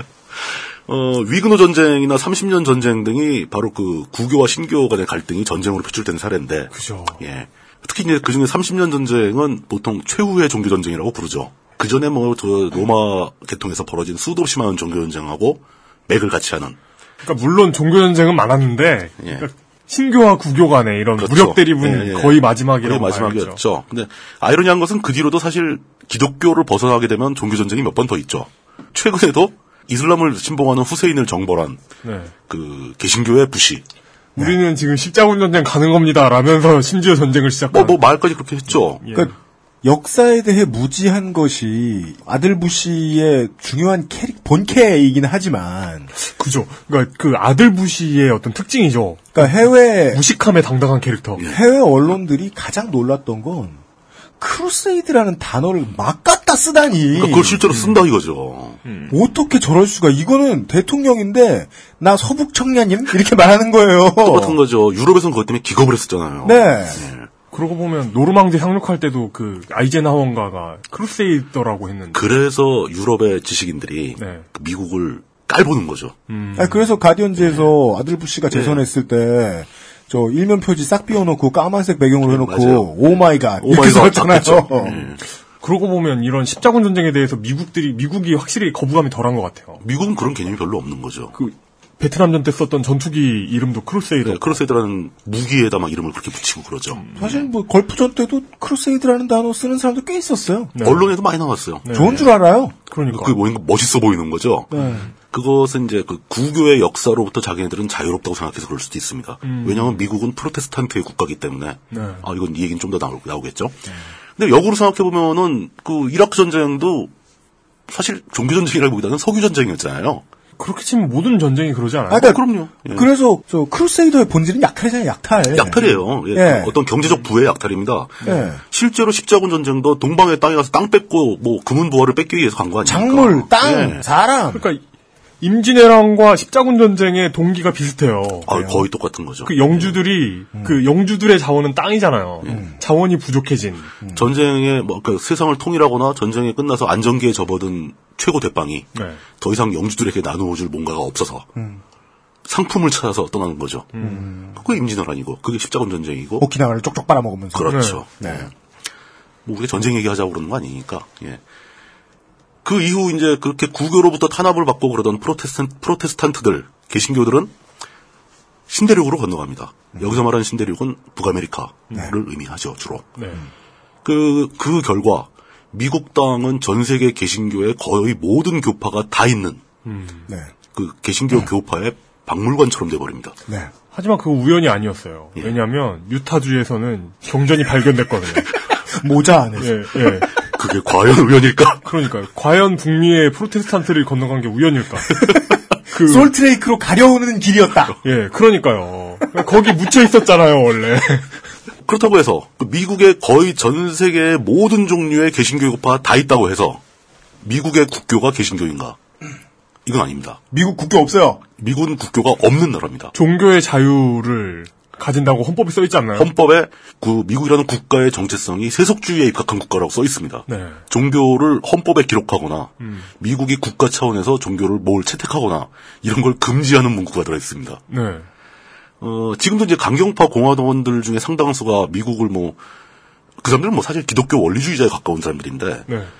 어, 위근호 전쟁이나 30년 전쟁 등이 바로 그 구교와 신교 간의 갈등이 전쟁으로 표출된 사례인데. 그죠. 예. 특히 이제 그 중에 30년 전쟁은 보통 최후의 종교 전쟁이라고 부르죠. 그 전에 뭐 저 로마 계통에서 벌어진 수도 없이 많은 종교 전쟁하고 맥을 같이 하는. 그러니까 물론 종교 전쟁은 많았는데 그러니까 신교와 구교 간의 이런 그렇죠. 무력 대립은 예, 예. 거의 마지막이라고 거의 마지막이었죠. 근데 아이러니한 것은 그 뒤로도 사실 기독교를 벗어나게 되면 종교 전쟁이 몇 번 더 있죠. 최근에도 이슬람을 신봉하는 후세인을 정벌한 네. 그 개신교의 부시. 우리는 지금 십자군 전쟁 가는 겁니다. 라면서 심지어 전쟁을 시작한. 뭐, 뭐 말까지 그렇게 했죠. 예. 그러니까 역사에 대해 무지한 것이 아들 부시의 중요한 캐릭 본캐이긴 하지만 그죠. 그러니까 그 아들 부시의 어떤 특징이죠. 그러니까 해외 무식함에 당당한 캐릭터. 해외 언론들이 가장 놀랐던 건 크루세이드라는 단어를 막 갖다 쓰다니. 그러니까 그걸 실제로 쓴다 이거죠. 어떻게 저럴 수가? 이거는 대통령인데 나 서북 청년님 이렇게 말하는 거예요. 똑같은 거죠. 유럽에서는 그것 때문에 기겁을 했었잖아요. 네. 그러고 보면 노르망디 상륙할 때도 그 아이젠하워인가가 크루세이더라고 했는데. 그래서 유럽의 지식인들이 네. 그 미국을 깔보는 거죠. 아니, 그래서 가디언즈에서 아들 부시가 재선했을 때. 저 일면 표지 싹 비워놓고 까만색 배경으로 해놓고 맞아요. 오 마이 갓오 이렇게 마이 갓 썼잖아요. 예. 그러고 보면 이런 십자군 전쟁에 대해서 미국들이 미국이 확실히 거부감이 덜한 것 같아요. 미국은 그런 개념이 별로 없는 거죠. 그 베트남전 때 썼던 전투기 이름도 크루세이더. 네, 크루세이드라는 무기에다 막 이름을 그렇게 붙이고 그러죠. 사실 뭐 걸프전 때도 크루세이드라는 단어 쓰는 사람도 꽤 있었어요. 네. 언론에도 많이 나왔어요. 좋은 줄 알아요. 그러니까. 그게 뭔가 멋있어 보이는 거죠. 네. 그것은 이제 그 구교의 역사로부터 자기네들은 자유롭다고 생각해서 그럴 수도 있습니다. 음. 왜냐하면 미국은 프로테스탄트의 국가이기 때문에 네. 아 이건 이 얘기는 좀 더 나오겠죠. 근데 역으로 생각해 보면은 그 이라크 전쟁도 사실 종교 전쟁이라기보다는 석유 전쟁이었잖아요. 그렇게 치면 모든 전쟁이 그러지 않아요? 아, 그러니까 그럼요. 예. 그래서 저 크루세이더의 본질은 약탈이잖아요. 약탈. 약탈이에요. 예. 예. 어떤 경제적 부의 약탈입니다. 예. 실제로 십자군 전쟁도 동방의 땅에 가서 땅 뺏고 뭐 금은 부화를 뺏기 위해서 간 거 아닙니까? 작물, 땅, 예. 사람. 그러니까 임진왜란과 십자군 전쟁의 동기가 비슷해요. 아, 거의 똑같은 거죠. 그 영주들이 그 영주들의 자원은 땅이잖아요. 자원이 부족해진. 전쟁에 뭐그 세상을 통일하거나 전쟁에 끝나서 안정기에 접어든 최고 대빵이 네. 더 이상 영주들에게 나누어줄 뭔가가 없어서 상품을 찾아서 떠나는 거죠. 그게 임진왜란이고 그게 십자군 전쟁이고 오키나와를 쪽쪽 빨아먹으면서. 그렇죠. 네. 뭐 우리가 전쟁 얘기하자고 그러는 거 아니니까. 예. 그 이후 이제 그렇게 국교로부터 탄압을 받고 그러던 프로테스탄, 프로테스탄트들, 개신교들은 신대륙으로 건너갑니다. 여기서 말하는 신대륙은 북아메리카를 의미하죠, 주로. 네. 그, 그 결과 미국 땅은 전 세계 개신교의 거의 모든 교파가 다 있는 네. 그 개신교 교파의 박물관처럼 돼버립니다. 네. 하지만 그거 우연이 아니었어요. 왜냐하면 유타주에서는 경전이 발견됐거든요. 모자 안에서. 예, 예. 그게 과연 우연일까? 그러니까요. 과연 북미의 프로테스탄트를 건너간 게 우연일까? 그 솔트레이크로 가려오는 길이었다. 예, 그러니까요. 거기 묻혀 있었잖아요, 원래. 그렇다고 해서 그 미국의 거의 전 세계의 모든 종류의 개신교 교파가 다 있다고 해서 미국의 국교가 개신교인가? 이건 아닙니다. 미국 국교 없어요. 미국은 국교가 없는 나라입니다. 종교의 자유를 가진다고 헌법에 써 있지 않나요? 헌법에 그 미국이라는 국가의 정체성이 세속주의에 입각한 국가라고 써 있습니다. 네. 종교를 헌법에 기록하거나 음. 미국이 국가 차원에서 종교를 뭘 채택하거나 이런 걸 금지하는 문구가 들어 있습니다. 네. 어, 지금도 이제 강경파 공화당원들 중에 상당수가 미국을 뭐, 그 사람들은 뭐 사실 기독교 원리주의자에 가까운 사람들인데, 네.